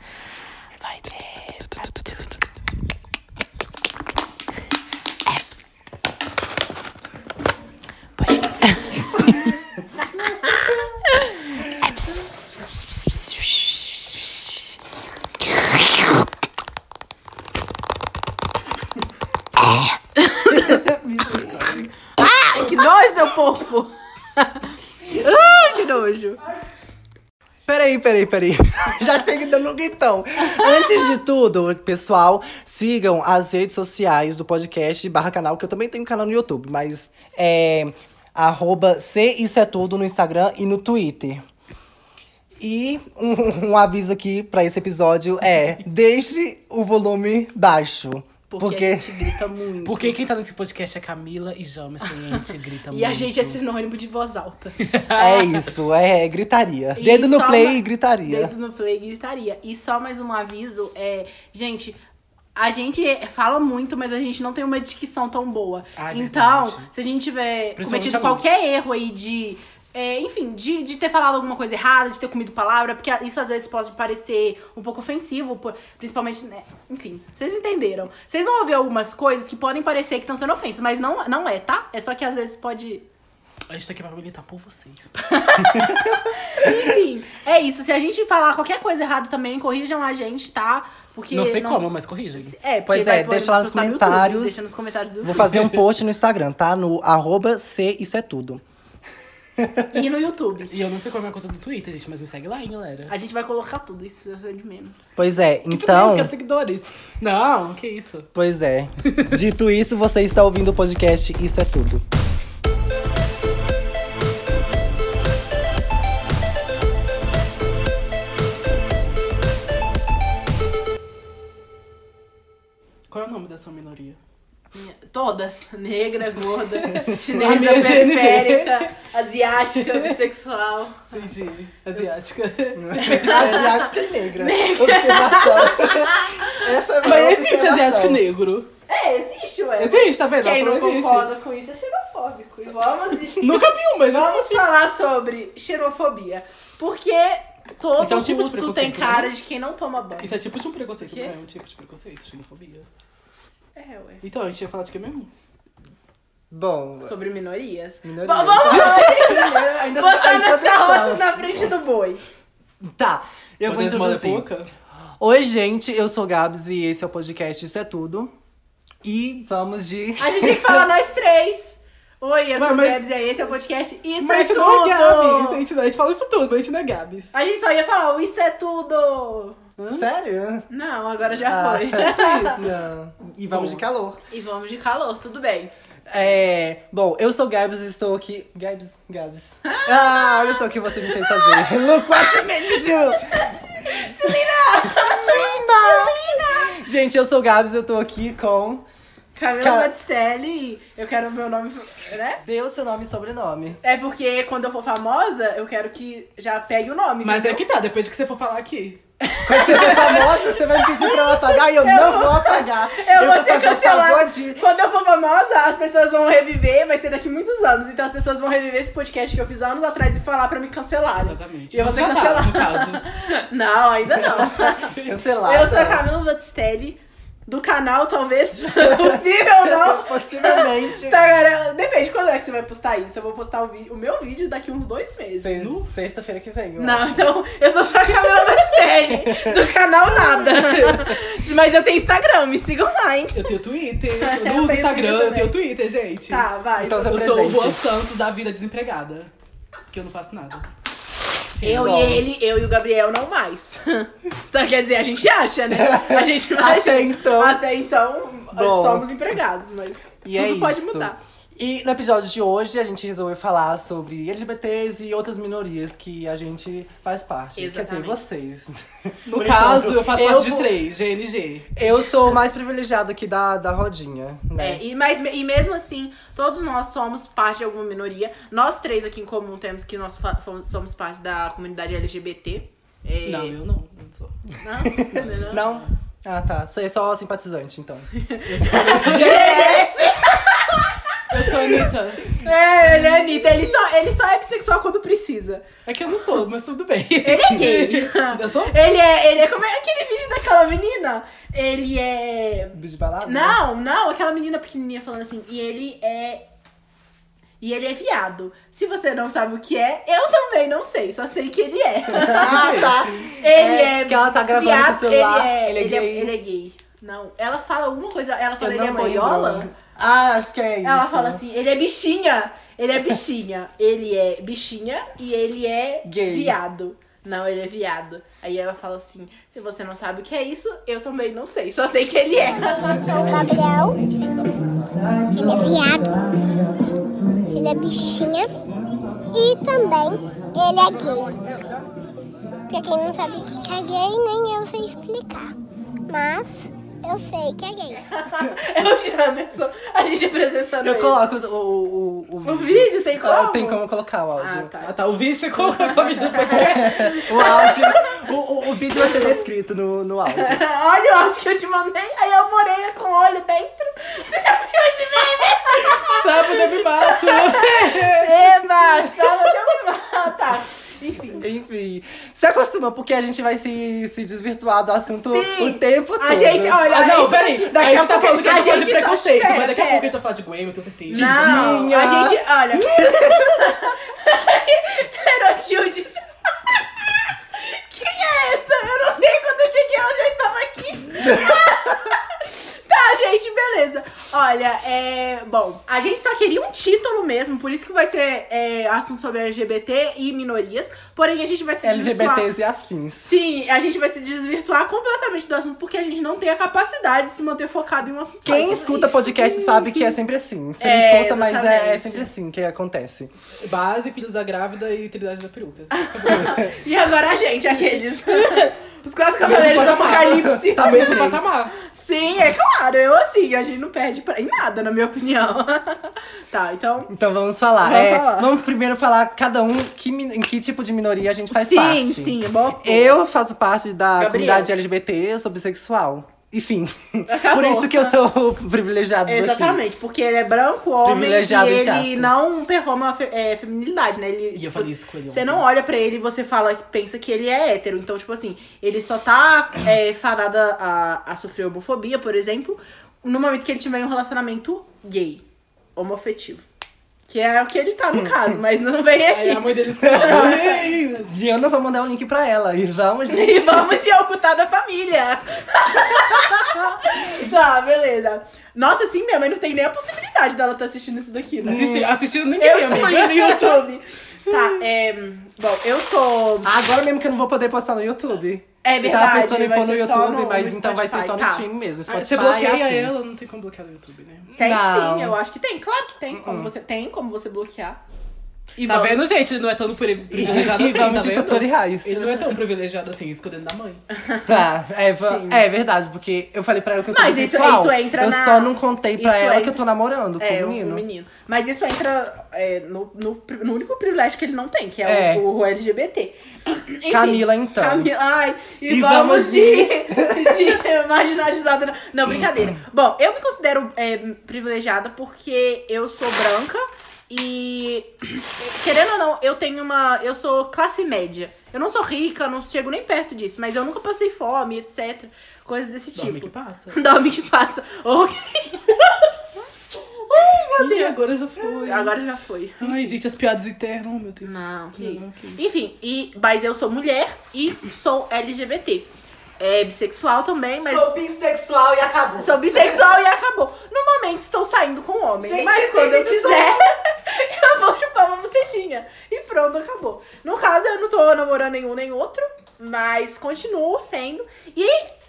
vai ter. Pode. Ai, que nojo, meu povo! Ai, que nojo! Peraí, peraí, peraí. Já chega dando um gritão. Antes de tudo, pessoal, sigam as redes sociais do podcast barra canal, que eu também tenho um canal no YouTube, mas é arroba se isso é tudo no Instagram e no Twitter. E um, um aviso aqui pra esse episódio é deixe o volume baixo. Porque, a Porque, gente grita muito. Porque quem tá nesse podcast é Camila e Jamerson e a gente grita muito. E a gente é sinônimo de voz alta. é isso, é gritaria. E Dedo no só play uma- e gritaria. Dedo no play e gritaria. E só mais um aviso, é, gente, a gente é- fala muito, mas a gente não tem uma dicção tão boa. Ah, é então, verdade. se a gente tiver Principalmente cometido adulto. qualquer erro aí de é, enfim, de, de ter falado alguma coisa errada, de ter comido palavra, porque isso às vezes pode parecer um pouco ofensivo, por- principalmente, né? Enfim, vocês entenderam. Vocês vão ouvir algumas coisas que podem parecer que estão sendo ofensas, mas não, não é, tá? É só que às vezes pode A gente tá aqui pra militar por vocês. Enfim, é isso. Se a gente falar qualquer coisa errada também, corrijam a gente, tá? Porque não sei como, mas corrija. É, porque Pois vai é, pro- deixa lá nos postar no comentários. YouTube, deixa nos comentários do Vou fazer um post no Instagram, tá? No arroba C, isso é tudo. E no YouTube. E eu não sei qual é a minha conta do Twitter, gente, mas me segue lá, hein, galera. A gente vai colocar tudo, isso é de menos. Pois é, Eu então. quero seguidores. Não, que isso. Pois é. Dito isso, você está ouvindo o podcast Isso é Tudo. Qual é o nome da sua minoria? Todas. Negra, gorda, A chinesa, minha GNG. periférica, asiática, bissexual. Entendi. Asiática. Asiática e negra. Observação. Essa é Mas existe asiático negro. É, existe, ué. Existe, tá vendo? Quem Ela não falou, existe. concorda com isso é xenofóbico. E vamos de Nunca vi um, mas não Vamos falar sobre xenofobia. Porque todo Isso é um tipo de russo tem preconceito, cara né? de quem não toma banho. Isso é tipo de um preconceito, Quê? não é? Um tipo de preconceito, xenofobia. É, ué. Então, a gente ia falar de quê mesmo? Bom, Sobre minorias. minorias. Va- Vamos Primeiro, ainda a botando as introdução. carroças na frente do boi. Tá, eu vou assim. Poder assim. esmalar a introduzir. boca? Oi, gente, eu sou o Gabs e esse é o podcast Isso é Tudo. E vamos de. A gente tem que falar nós três. Oi, eu sou Mas- o mas- Debs, é esse é o podcast Isso Mas a é gente não é Gabs. A Tudo. gente, não- a gente fala isso tudo, mas a gente não é Gabs. A gente só ia falar o Isso é Tudo. Sério? Não, agora já Ah. foi. Não. E vamos de calor. e vamos de calor, tudo bem. É. Bom, eu sou o Gabs e estou aqui. Gabs, Gabs. Ah, olha só o que você me fez fazer. Look what you made me do! Celina! Gente, eu sou o Gabs e eu tô aqui com. Camila Ca- Batistelli, eu quero o meu nome, né? Deu seu nome e sobrenome. É porque quando eu for famosa, eu quero que já pegue o nome. Mas é entendeu? que tá, depende do que você for falar aqui. Quando você for famosa, você vai pedir pra eu apagar e eu, Eu não vou- vou apagar. Eu vou vou ser fazer o cancelada. favor de. Quando eu for famosa, as pessoas vão reviver, vai ser daqui muitos anos. Então as pessoas vão reviver esse podcast que eu fiz anos atrás e falar pra me cancelar. Exatamente. E eu vou Você ser já tá, no cancelada. caso. Não, ainda não. Cancelar. eu sou a Camila Batistelli, do canal, talvez. Possível não. Possivelmente. Tá. Tagarela. Depende quando é que você vai postar isso. Eu vou postar o, vi- o meu vídeo daqui uns dois meses. Seis- Sexta-feira que vem. eu Não, então eu sou só a Camila Batistelli, do canal nada. Mas eu tenho Instagram, me sigam lá, hein? Eu tenho Twitter, Eu eu tenho não uso Instagram, Twitter eu tenho Twitter, gente. Tá, vai. Então você eu sou o Presente. Juan Santos da vida desempregada. Que eu não faço nada. Eu Bom. e ele, eu e o Gabriel não mais. Então, quer dizer, a gente acha, né? A gente Até acha. então. Até então, nós Bom. somos empregados, mas E tudo é pode isso. mudar. E no episódio de hoje a gente resolveu falar sobre LGBTs e outras minorias que a gente faz parte. Quer dizer, Exatamente. vocês. No Por caso, enquanto, eu faço parte de vou- três, GNG. Eu sou o mais privilegiado aqui da, da rodinha, né? É, e, mas, e mesmo assim, todos nós somos parte de alguma minoria. Nós três aqui em comum temos que nós fa- fomos- somos parte da comunidade LGBT. É, Não, eu não. eu não sou. Não? Também não? Não? Ah, tá. Você é só simpatizante, então. Eu sou a Anitta. É, ele é Anitta. Ele só, ele só é bissexual quando precisa. É que eu não sou, mas tudo bem. Ele é gay. Eu sou? um Ele é. Ele é como é aquele vídeo daquela menina? Ele é. Bicho de balada? Não, não, aquela menina pequenininha falando assim, e ele é. E ele é viado. Se você não sabe o que é, eu também não sei, só sei que ele é. Ah, tá. Ele é. Que ela tá gravando viado, com o Ele celular. é, Ele é gay. ele é gay. Não, ela fala alguma coisa, ela Eu fala, ele é não lembro. boiola? Ah, acho que é isso. Ela fala assim, ele é bichinha. Ele é bichinha. ele é bichinha e ele é Gay. viado. Não, ele é viado. Aí ela fala assim: se você não sabe o que é isso, eu também não sei. Só sei que ele é. sou o Gabriel. Ele é viado. Ele é bichinha. E também ele é gay. Pra quem não sabe o que é gay, nem eu sei explicar. Mas eu sei que é gay. é o Jamerson. A gente apresentando Eu ele. coloco o, o, o, O vídeo tem Ah, como? Tem como colocar o áudio. Ah, tá. Ah, tá. O vídeo você colocou a vídeo do podcast. O áudio. o, o, o vídeo vai ser descrito no, no áudio. Olha o áudio que eu te mandei. Aí a orelha com olho dentro. Você já viu esse meme? Sábado eu me mato. Eba, só eu me mata. Enfim. Enfim, se acostuma, porque a gente vai se, se desvirtuar do assunto Sim. o tempo todo. A gente, olha, Ah, não, isso peraí. aqui- a daqui gente a tá pouco falando que a gente a pode gente só- preconceito, pera, mas daqui a pera. pouco a gente vai falar de Gwen, eu tenho certeza. Não, Tidinha. a gente, olha. Herotilde. Quem é essa? Eu não sei quando eu cheguei, ela já estava aqui. tá, gente, beleza. Olha, é. Bom, a gente só queria um título mesmo, por isso que vai ser é, assunto sobre LGBT e minorias. Porém, a gente vai se desvirtuar- LGBTs e afins. Sim, a gente vai se desvirtuar completamente do assunto porque a gente não tem a capacidade de se manter focado em um assunto. Quem só. escuta podcast sabe que é sempre assim. É, Você não escuta, mas é, é exatamente. sempre assim que acontece. Base, Filhos da Grávida e Trindade da Peruca. E agora a gente, aqueles. Os quatro cavaleiros do apocalipse. Tá Mesmo Três. patamar. Sim, é claro. Eu assim, a gente não perde pra... em nada, na minha opinião. tá, então. Então vamos falar. Vamos É, falar. vamos primeiro falar cada um que, min- em que tipo de minoria a gente faz sim, parte. sim, é bom. Eu faço parte da Gabriel. comunidade LGBT, eu sou bissexual. Enfim, Acabou. tá? por isso que eu sou o privilegiado daqui. Exatamente, porque ele é branco, homem, e Privilegiado, entre ele aspas. não performa fe- é, feminilidade, né? Ele, E eu falei isso com ele um Você ontem. não olha pra ele e você fala, pensa que ele é hétero. Então, tipo assim, ele só tá é, fadado a, a sofrer homofobia, por exemplo, no momento que ele tiver em um relacionamento gay, homofetivo. Que é o que ele tá no caso, mas não vem Aí é a aqui. mãe deles fala. E eu não vou mandar um link pra ela. E vamos. E vamos de ocultar da família. tá, beleza. Nossa, assim, minha mãe não tem nem a possibilidade dela estar assistindo isso daqui, né? Assisti- Assistindo ninguém, Eu amiga. excluí no YouTube. Tá, é. Bom, eu sou. Agora mesmo que eu não vou poder postar no YouTube. É Eu verdade. Tava pensando em vai pôr no ser só YouTube, mas no então vai ser só Spotify, no tá. stream mesmo. Ah, Spotify Você bloqueia afins. ela, não tem como bloquear no YouTube, né? Tem Não. sim, eu acho que tem. Claro que tem. Como você tem, como você bloquear. E Hum, Tá vamos- vendo, gente? Ele não é tão pri- privilegiado E assim, vamos tá de vendo? tutoriais. Ele não é tão privilegiado assim, escondendo da mãe. Tá, é, va- é verdade, porque eu falei pra ela que eu sou Mas isso- bissexual. isso entra eu na- só não contei pra isso ela que entra- eu tô namorando com É, o menino. um menino. Mas isso entra é, no, no, pri- no único privilégio que ele não tem, que é, É. O, o LGBT. Enfim, Camila, então. Camila, ai, e, E vamos, vamos de, de marginalizada. não- Não, brincadeira. Bom, eu me considero é, privilegiada porque eu sou branca e, querendo ou não, eu tenho uma. Eu sou classe média. Eu não sou rica, não chego nem perto disso, mas eu nunca passei fome, etc. Coisas desse Dorme tipo. que passa. Dorme que passa. Ou Ih, agora já foi. Agora já foi. Ai, gente, as piadas internas, oh, meu Deus. Não, que Não, isso. ok. Enfim, e, mas eu sou mulher e sou LGBT. É bissexual também, mas sou, Sou bissexual e acabou. bissexual e acabou. No momento estou saindo com um homem, Gente, mas esse quando eu vídeo só- quiser, eu vou chupar uma bucetinha. E pronto, acabou. No caso, eu não tô namorando nenhum nem outro, mas continuo sendo. E